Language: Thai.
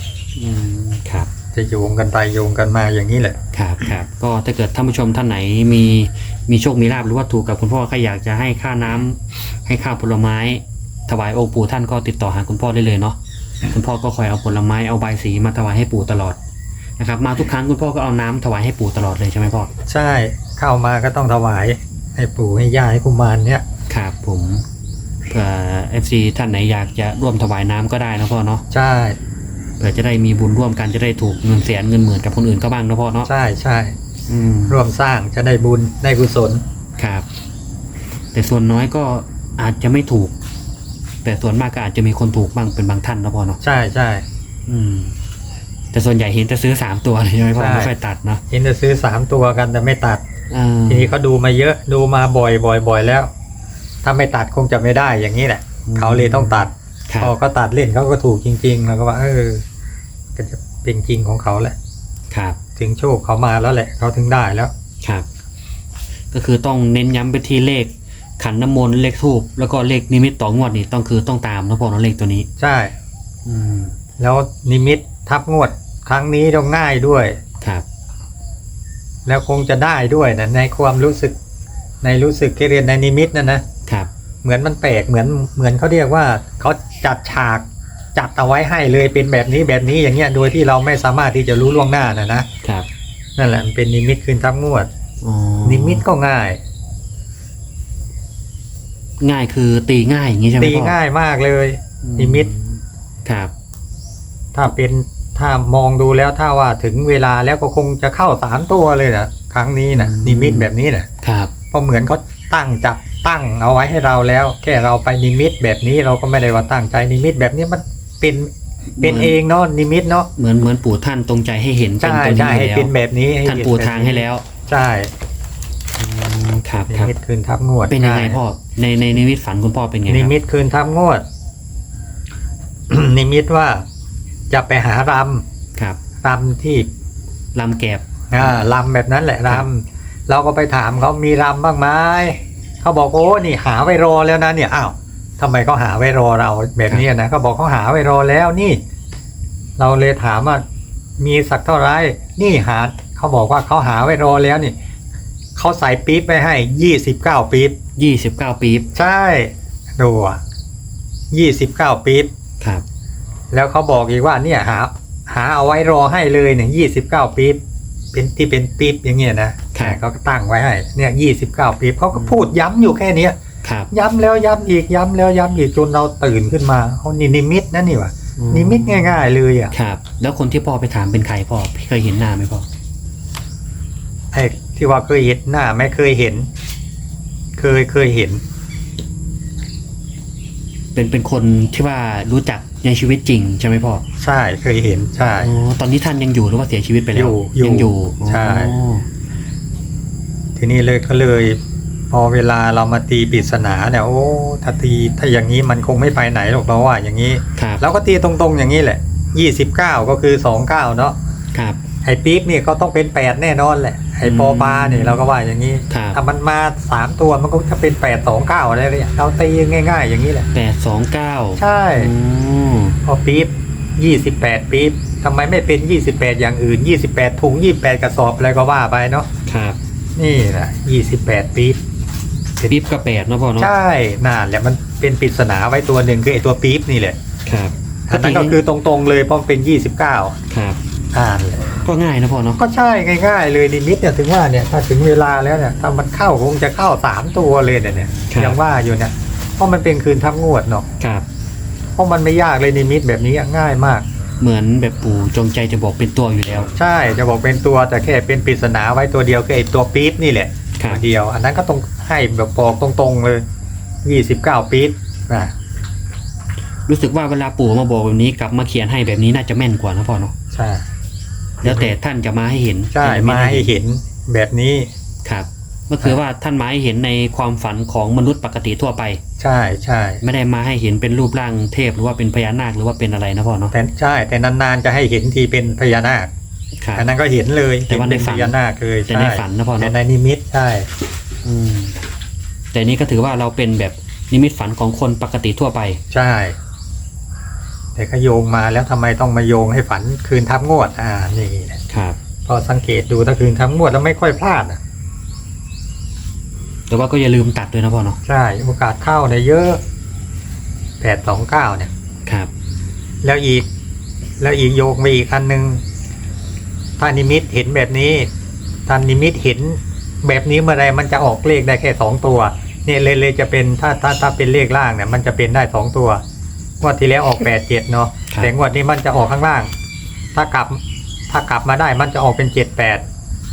อืมครับ จะโยงกันไปโยงกันมาอย่างนี้แหละ ครับครับก็ถ้าเกิดท่านผู้ชมท่านไหนมีมีโชคมีลาบหรือว่าถูกกับคุณพ่อใครอยากจะให้ค่าน้ำให้ข้าวผลไม้ ถวายองค์ปู่ท่านก็ติดต่อหาคุณพ่อได้เลยเนาะคุณพ่อก็คอยเอาผลไม้เอาใบายสีมาถวายให้ปู่ตลอดนะครับ มาทุกครั้งคุณพ่อก็เอาน้ำถวายให้ปู่ตลอดเลยใช่ไหมพ่อใช่เข้ามาก็ต้องถวายให้ปู่ให้ย่าให้กุมารเนี่ยครับผม เผื่อเอฟซีท่านไหนอยากจะร่วมถวายน้ำก็ได้นะพ่อเนาะใช่เผื่อจะได้มีบุญร่วมกันจะได้ถูกเงินแสนเงินหมื่นกับคนอื่นก็บ้างนะพ่อเนาะใช่ใช่อืมร่วมสร้างจะได้บุญได้กุศลครับ แต่ส่วนน้อยก็อาจจะไม่ถูก แต่ส่วนมากก็อาจจะมีคนถูกบ้างเป็นบางท่านนะพ่อเนาะใช่ใช่ อืม แต่ส่วนใหญ่เห็นจะซื้อสามตัวเลยใช่ไหมพ่อใช่ ไม่ค่อยตัดเนาะเห็นจะซื้อสามตัวกันแต่ไม่ตัด อ่าทีนี้เขาดูมาเยอะดูมาบ่อยบ่อยบ่อยแล้ว ถ้าไม่ตัดคงจะไม่ได้อย่างนี้แหละเขาเลยต้องตัดครับพอเขาตัดเล่นเขาก็ถูกจริงๆ แล้วก็ว่าเออก็จะเป็นจริงของเขาแหละ ครับถึงโชคเขามาแล้วแหละ เขาถึงได้แล้ว ครับ ก็คือต้องเน้นย้ำไปที่เลขขันน้ำมนต์เลขทูบแล้วก็เลขนิมิตต่องวดนี่ต้องคือต้องตามนะพ่อเนาะเลขตัวนี้ ใช่ อืมแล้วนิมิตทับงวด ครั้งนี้ต้องง่ายด้วย ครับ แล้วคงจะได้ด้วยนะในความรู้สึกในรู้สึกที่เรียนในนิมิตนั่นนะครับ เหมือนมันแปลกเหมือนเหมือนเขาเรียกว่าเขาจัดฉากจัดเอาไว้ให้เลยเป็นแบบนี้แบบนี้อย่างเงี้ยโดยที่เราไม่สามารถที่จะรู้ล่วงหน้านะนะครับนั่นแหละมันเป็นนิมิตคืนทับงวดอ๋อนิมิตก็ง่าย ง่ายคือตีง่ายอย่างนี้ใช่ไหมตีพ่อง่ายมากเลยอืนิมิต ครับ ถ้าเป็นถ้ามองดูแล้วถ้าว่าถึงเวลาแล้วก็คงจะเข้าสามตัวเลยนะครั้งนี้นะนิมิตแบบนี้นะครับ เพราะเหมือนเขาตั้งจับ ตั้งเอาไว้ให้เราแล้ว แค่เราไปนิมิตแบบนี้เราก็ไม่ได้ว่าตั้งใจนิมิตแบบนี้มันเป็นเป็นเองเนาะนิมิตเนาะเหมือนเหมือนปู่ท่านตรงใจให้เห็นเป็นใช่ตัวนี้ใช่ให้แล้วเป็นแบบนี้ให้ท่านเห็ปูแบบทางให้แล้วใช่อืมครับนิครับมิตคืนทับงวดเป็นยังไงใช่พ่อในในนิมิตฝันคุณพ่อเป็นไงครับนิมิตคืนทับงวด นิมิตว่าจะไปหารครับำรำที่ ลำแกบ อ่าลำแบบนั้นแหละครรับำเราก็ไปถามเขามีรำบ้างไหม เขาบอกโอ้นี่หาไว้รอแล้วนะเนี่ยอ้าวทำไมเขาหาไว้รอเราแบบนี้นะเขาบอกเขาหาไว้รอแล้วนี่ เราเลยถามว่ามีสักเท่าไหรนี่หาเขาบอกว่าเขาหาไว้รอแล้วนี่เขาใส่ปี๊บไปให้ยี่สิบเก้าปี๊บยี่สิบเก้าปี๊บใช่ดูยี่สิบเก้าปี๊บครับ แล้วเขาบอกอีกว่าเนี่ยหาหาเอาไว้รอให้เลยเนี่ยยี่สิบเก้าปี๊บเป็นที่เป็นปี๊บอย่างเงี้ยนะ เขาก็ตั้งไว้ให้เนี่ยยี่สิบเก้าปี๊บเขาก็พูดย้ำอยู่แค่เนี้ยครับ ย้ำแล้วย้ำอีกย้ำแล้วย้ำอีกจนเราตื่นขึ้นมาเขานี่นิมิตนะนี่วะอืนิมิตง่าย ๆ เลยอะครับ แล้วคนที่พ่อไปถามเป็นใครพ่อพี่เคยเห็นหน้าไหมพ่อไอ้ที่ว่าเคยเห็นหน้าไม่เคยเห็น เคยเคยเห็น เป็นเป็นคนที่ว่ารู้จักในชีวิตจริงใช่ไหมพ่อใช่เคยเห็นใช่อ๋อตอนนี้ท่านยังอยู่หรือว่าเสียชีวิตไปแล้วอยู่อยู่ยังอยู่ใช่อ๋อ ทีนี้เลยก็เลย พอเวลาเรามาตีปริศนาเนี่ยโอ้ถ้าตีถ้าอย่างนี้มันคงไม่ไปไหนหรอกเราว่าอย่างนี้ครับเราก็ตีตรงๆอย่างนี้แหละยี่สิบเก้าก็คือสองเก้าเนาะครับไอ้ปี๊บนี่ก็ต้องเป็นแปดแน่นอนแหละไอ้อืมปอปลาเนี่ยเราก็ว่าอย่างนี้ครับถ้ามันมาสามตัวมันก็จะเป็นแปดสองเก้าอะไรเลยเราตีง่าย ๆ อย่างนี้แหละแปดสองเก้าใช่อืมพอปี๊บยี่สิบแปดปี๊บทำไมไม่เป็นยี่สิบแปดอย่างอื่นยี่สิบแปดถุงยี่แปดกระสอบอะไรก็ว่าไปเนาะครับ นี่แหละยี่สิบแปดปี๊บปี๊บก็แปดเนาะพ่อเนาะ ใช่นั่นแหละมันเป็นปริศนาไว้ตัวหนึ่งคือไอ้ตัวปี๊บนี่แหละครับอันนั้นก็คือตรงๆเลยเพราะมันเป็นยี่สิบเก้าครับอ่านเลยก็ง่ายนะพ่อเนาะก็ใช่ง่ายๆเลยนิมิตเนี่ยถึงว่าเนี่ยถ้าถึงเวลาแล้วเนี่ยถ้ามันเข้าคงจะเข้าสามตัวเลยเนี่ยเนี่ยยังว่าอยู่เนี่ยเพราะมันเป็นคืนทับงวดเนาะครับเพราะมันไม่ยากเลยนิมิตแบบนี้ง่ายมาก เหมือนแบบปู่จงใจจะบอกเป็นตัวอยู่แล้ว ใช่จะบอกเป็นตัวแต่แค่เป็นปริศนาไว้ตัวเดียวคือไอ้ตัวปี๊บนี่แหละครัตับวเดียว อันนั้นก็ต้องให้แบบบอกตรงๆเลยยี่สิบเก้าปี๊บนะรู้สึกว่าเวลาปู่มาบอกแบบนี้กลับมาเขียนให้แบบนี้น่าจะแม่นกว่านะพ่อเนาะใช่ แล้วแต่ท่านจะมาให้เห็นใช่แต่มาให้เห็นแบบนี้ ครับ ก็คือว่าท่านมาให้เห็นในความฝันของมนุษย์ปกติทั่วไป ใช่ใช่ไม่ได้มาให้เห็นเป็นรูปร่างเทพหรือว่าเป็นพญานาคหรือว่าเป็นอะไรนะพ่อเนาะแต่ใช่ แต่นานๆจะให้เห็นทีเป็นพญานาคครับอันนั้นก็เห็นเลยแต่ว่าในเห็นฝัเป็นนพญานาคเลยแต่ในฝันนะพ่อแต่เนาะในนิมิตใช่อืมแต่นี้ก็ถือว่าเราเป็นแบบนิมิตฝันของคนปกติทั่วไป ใช่แต่ก็โยงมาแล้วทำไมต้องมาโยงให้ฝันคืนทับงวด อ่านี่แหละครับพอสังเกตดูถ้าคืนทับงวดแล้วไม่ค่อยพลาดอะ แต่ว่าก็อย่าลืมตัดด้วยนะพ่อเนาะใช่โอกาสเข้าเนี่ยเยอะแปดสองเก้าเนี่ย ครับ แล้วอีก แล้วอีกโยงไปอีกอันหนึ่งถ้านิมิตเห็นแบบนี้ถ้านิมิตเห็นแบบนี้เมื่อไรมันจะออกเลขได้แค่สองตัว เนี่ยเลยเลยจะเป็นถ้าถ้าถ้าเป็นเลขล่างเนี่ย มันจะเป็นได้สองตัวงวดที่แล้วออกแปดเจ็ดเนาะครับแต่งวดนี้มันจะออกข้างล่าง ถ้ากลับ ถ้ากลับมาได้มันจะออกเป็นเจ็ดแปด